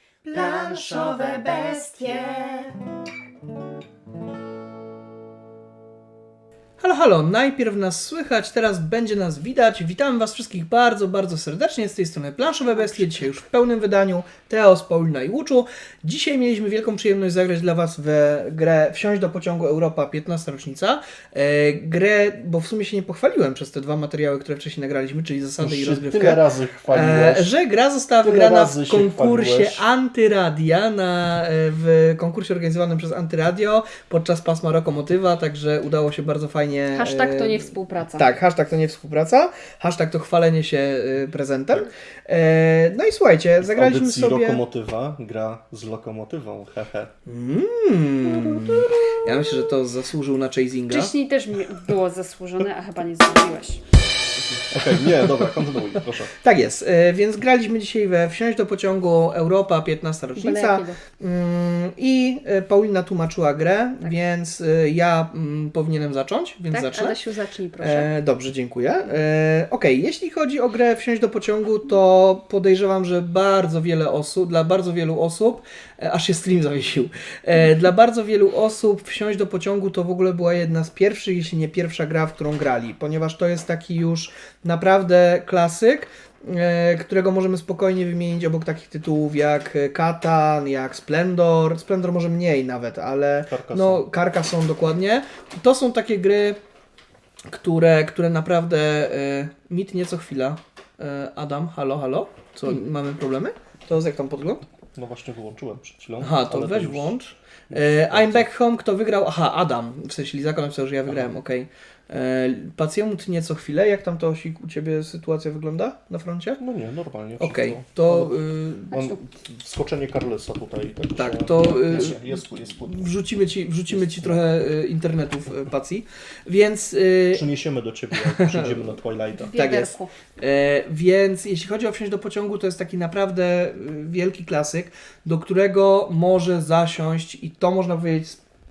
Planszowe bestie. Halo, halo, najpierw nas słychać, teraz będzie nas widać. Witamy Was wszystkich bardzo, bardzo serdecznie. Z tej strony Planszowe Bestie, dzisiaj już w pełnym wydaniu. Teos, Paulina i Łuczu. Dzisiaj mieliśmy wielką przyjemność zagrać dla Was w grę Wsiąść do pociągu Europa 15 rocznica. E, grę, bo w sumie się nie pochwaliłem przez te dwa materiały, które wcześniej nagraliśmy, czyli zasady Już i rozgrywkę. tyle razy chwaliłeś. E, że gra została wygrana w konkursie. Antyradia, na, e, w konkursie organizowanym przez Antyradio podczas pasma Rokomotywa, także udało się bardzo fajnie. Hashtag to nie współpraca. Tak, hashtag to nie współpraca, hashtag to chwalenie się e, prezentem. E, no i słuchajcie, w zagraliśmy audycji sobie... Lokomotywa gra z lokomotywą, hehe. Mm, ja myślę, że to zasłużył na chasinga. Wcześniej też mi było zasłużone, a chyba nie zrobiłeś. Okej, nie, dobra, kontynuuj, proszę. Tak jest, e, więc graliśmy dzisiaj we Wsiąść do pociągu Europa 15 rocznica. Mm, I e, Paulina tłumaczyła grę, więc e, ja mm, powinienem zacząć, więc Tak, zacznę. Adasiu, zacznij proszę. E, dobrze, dziękuję. E, Okej, jeśli chodzi o grę Wsiąść do pociągu, to podejrzewam, że bardzo wiele osób, dla bardzo wielu osób, aż się stream zawiesił, e, dla bardzo wielu osób Wsiąść do pociągu to w ogóle była jedna z pierwszych, jeśli nie pierwsza gra, w którą grali, ponieważ to jest taki już naprawdę klasyk, e, którego możemy spokojnie wymienić obok takich tytułów jak e, Katan, jak Splendor, Splendor może mniej nawet, ale Carcassonne. no Carcassonne dokładnie. To są takie gry, które, które naprawdę e, mit nieco chwila. E, Adam, halo, halo? Co, mamy problemy? To jak tam podgląd? No właśnie wyłączyłem przed chwilą. Aha, to weź włącz. E, I'm back home, kto wygrał? Aha, Adam. W sensie Lizako napisał, że ja wygrałem, okej. E, Pacjent nieco chwilę. Jak tam to Osik, u Ciebie sytuacja wygląda na froncie? No nie, normalnie. Okej, wszystko. to y, Mam skoczenie Carlesa tutaj. Także Tak, to, y, Jest, jest, jest, wrzucimy Ci, wrzucimy ci trochę y, internetów y, Pacji. Więc y, Przyniesiemy do Ciebie, jak przyjdziemy na Twilighta. W tak jest. wiaderku. E, więc jeśli chodzi o wsiąść do pociągu, to jest taki naprawdę y, wielki klasyk, do którego może zasiąść i to można powiedzieć